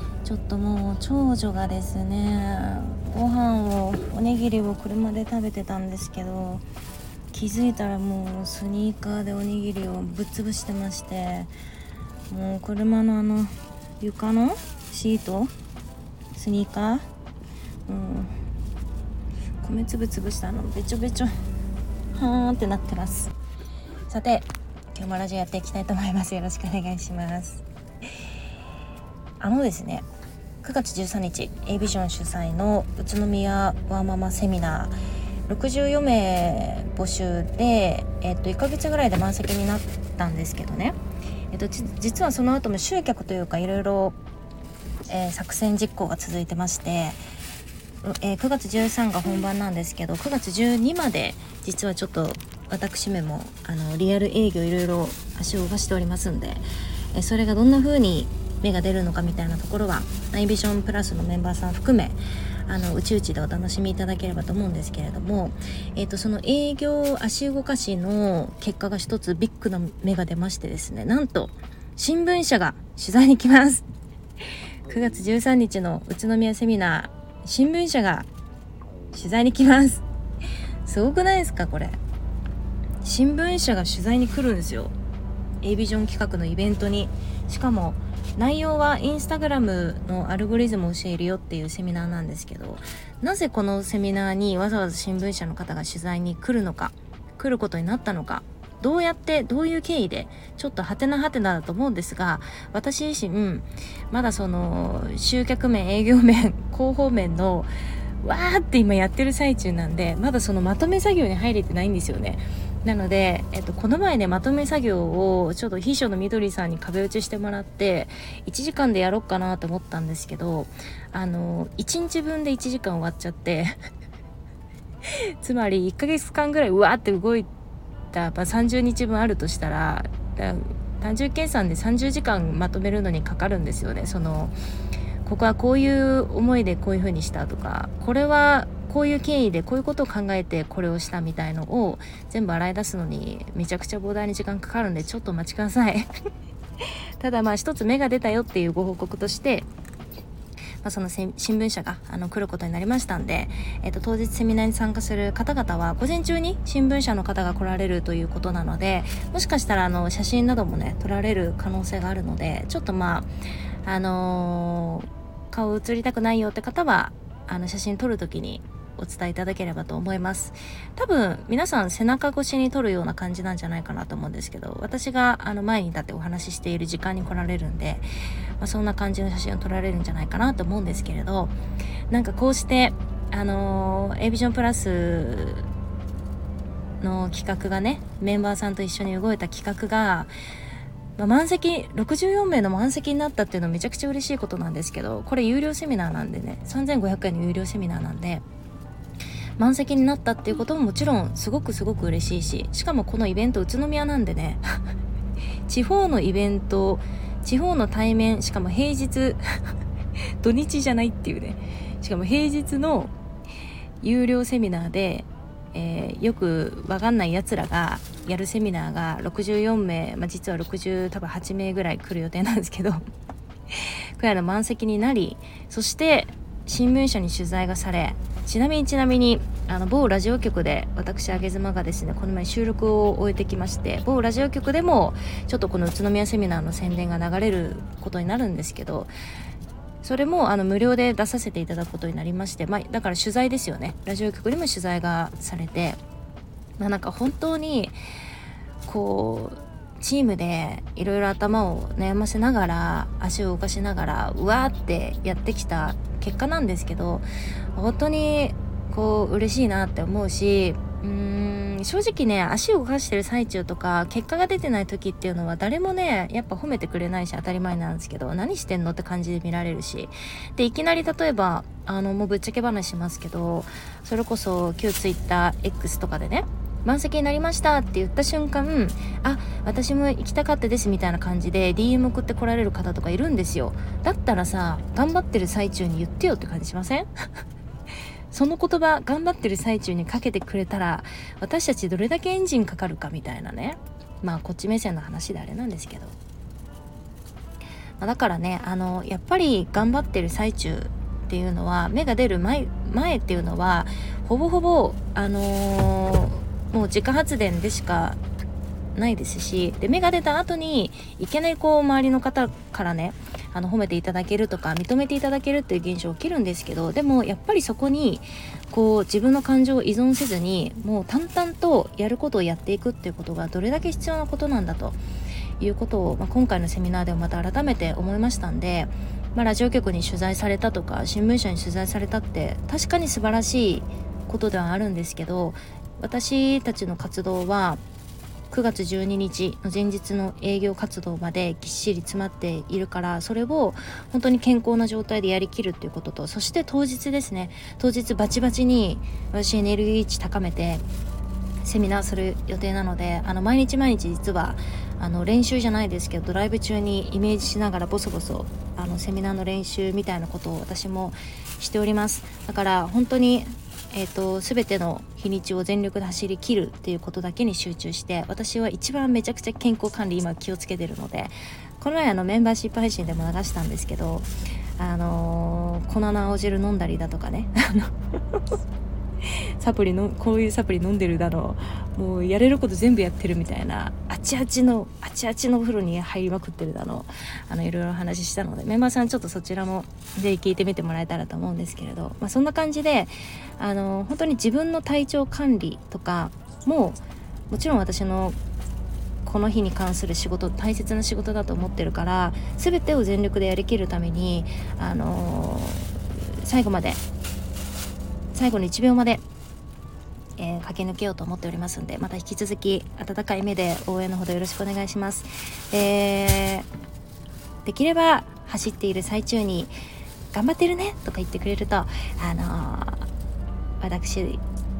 ちょっともう長女がですねご飯をおにぎりを車で食べてたんですけど気づいたらもうスニーカーでおにぎりをぶっ潰してましてもう車のあの床のシートスニーカーうん米粒潰したのべちょべちょはーんってなってます。さて今日もラジオやっていきたいと思います。よろしくお願いします。あのですね9月13日 A ビジョン主催の宇都宮ワーママセミナー64名募集で、えっと、1ヶ月ぐらいで満席になったんですけどね、えっと、実はその後も集客というかいろいろ、作戦実行が続いてまして、えー、9月13が本番なんですけど9月12まで実はちょっと私めもあのリアル営業いろいろ足を動かしておりますんで、えー、それがどんな風に芽が出るのかみたいなところはナイビジョンプラスのメンバーさん含めあのうちうちでお楽しみいただければと思うんですけれども、えーと、その営業足動かしの結果が一つビッグな芽が出ましてですねなんと新聞社が取材に来ます。9月13日の宇都宮セミナー新聞社が取材に来ます。すごくないですかこれ。新聞社が取材に来るんですよ。A ビジョン企画のイベントに。しかも内容はインスタグラムのアルゴリズムを教えるよっていうセミナーなんですけどなぜこのセミナーにわざわざ新聞社の方が取材に来るのか来ることになったのかどうやってどういう経緯でちょっとハテナハテナだと思うんですが私自身まだその集客面営業面 広報面のわーって今やってる最中なんでまだそのまとめ作業に入れてないんですよね。なので、えっと、この前ねまとめ作業をちょっと秘書のみどりさんに壁打ちしてもらって1時間でやろうかなと思ったんですけどあの1日分で1時間終わっちゃって つまり1ヶ月間ぐらいうわーって動いた、まあ、30日分あるとしたら単純計算で30時間まとめるのにかかるんですよね。そのここはこういう思いでこういう風にしたとかこれはこういう経緯でこういうことを考えてこれをしたみたいのを全部洗い出すのにめちゃくちゃ膨大に時間かかるんでちょっとお待ちください。ただまあ一つ芽が出たよっていうご報告としてまあ、その新聞社があの来ることになりましたんで、えー、と当日セミナーに参加する方々は午前中に新聞社の方が来られるということなのでもしかしたらあの写真などもね撮られる可能性があるのでちょっとまああのー、顔写りたくないよって方はあの写真撮る時にお伝えいただければと思います。多分皆さん背中越しに撮るような感じなんじゃないかなと思うんですけど私があの前に立ってお話ししている時間に来られるんで、まあ、そんな感じの写真を撮られるんじゃないかなと思うんですけれどなんかこうしてあのー、A ビジョンプラスの企画がねメンバーさんと一緒に動いた企画がまあ、満席64名の満席になったっていうのはめちゃくちゃ嬉しいことなんですけどこれ有料セミナーなんでね3500円の有料セミナーなんで満席になったっていうことももちろんすごくすごく嬉しいししかもこのイベント宇都宮なんでね 地方のイベント地方の対面しかも平日 土日じゃないっていうねしかも平日の有料セミナーで、えー、よくわかんないやつらがやるセミナーが64名、まあ、実は60多分8名ぐらい来る予定なんですけどくらいの満席になりそして新聞社に取材がされちなみにちなみにあの某ラジオ局で私あげ妻がですねこの前収録を終えてきまして某ラジオ局でもちょっとこの宇都宮セミナーの宣伝が流れることになるんですけどそれもあの無料で出させていただくことになりまして、まあ、だから取材ですよね。ラジオ局にも取材がされて、まあ、なんか本当にこうチームでいろいろ頭を悩ませながら足を動かしながらうわーってやってきた結果なんですけど本当にこう嬉しいなって思うしうん正直ね足を動かしてる最中とか結果が出てない時っていうのは誰もねやっぱ褒めてくれないし当たり前なんですけど何してんのって感じで見られるしでいきなり例えばあのもうぶっちゃけ話しますけどそれこそ旧 TwitterX とかでね満席になりましたって言った瞬間あ私も行きたかったですみたいな感じで DM 送ってこられる方とかいるんですよ。だったらさ頑張ってる最中に言ってよって感じしません？その言葉頑張ってる最中にかけてくれたら私たちどれだけエンジンかかるかみたいなね。まあこっち目線の話であれなんですけど。まあ、だからねあのやっぱり頑張ってる最中っていうのは芽が出る前前っていうのはほぼほぼあのー、もう自家発電でしかないですしで芽が出た後にいけないこう周りの方からねあの褒めていただけるとか認めていただけるっていう現象起きるんですけどでもやっぱりそこにこう自分の感情を依存せずにもう淡々とやることをやっていくっていうことがどれだけ必要なことなんだということを、まあ、今回のセミナーでもまた改めて思いましたんで、まあ、ラジオ局に取材されたとか新聞社に取材されたって確かに素晴らしいことではあるんですけど私たちの活動は9月12日の前日の営業活動までぎっしり詰まっているからそれを本当に健康な状態でやりきるっていうこととそして当日ですね当日バチバチに私エネルギー値高めてセミナーする予定なのであの毎日毎日実はあの練習じゃないですけどドライブ中にイメージしながらボソボソあのセミナーの練習みたいなことを私もしております。だから本当にえーと、全ての日にちを全力で走りきるっていうことだけに集中して私は一番めちゃくちゃ健康管理今気をつけてるのでこの前あのメンバーシップ配信でも流したんですけどあのー、粉の青汁飲んだりだとかねサプリのこういうサプリ飲んでるだろうもうやれること全部やってるみたいなあちあちのあちあちのお風呂に入りまくってるだろうあのいろいろ話ししたのでメンバーさんちょっとそちらもぜひ聞いてみてもらえたらと思うんですけれど、まあ、そんな感じであの本当に自分の体調管理とかももちろん私のこの日に関する仕事大切な仕事だと思ってるから全てを全力でやりきるためにあの最後まで最後の1秒まで、えー、駆け抜けようと思っておりますんでまた引き続き温かい目で応援のほどよろしくお願いします、えー、できれば走っている最中に頑張ってるねとか言ってくれるとあのー、私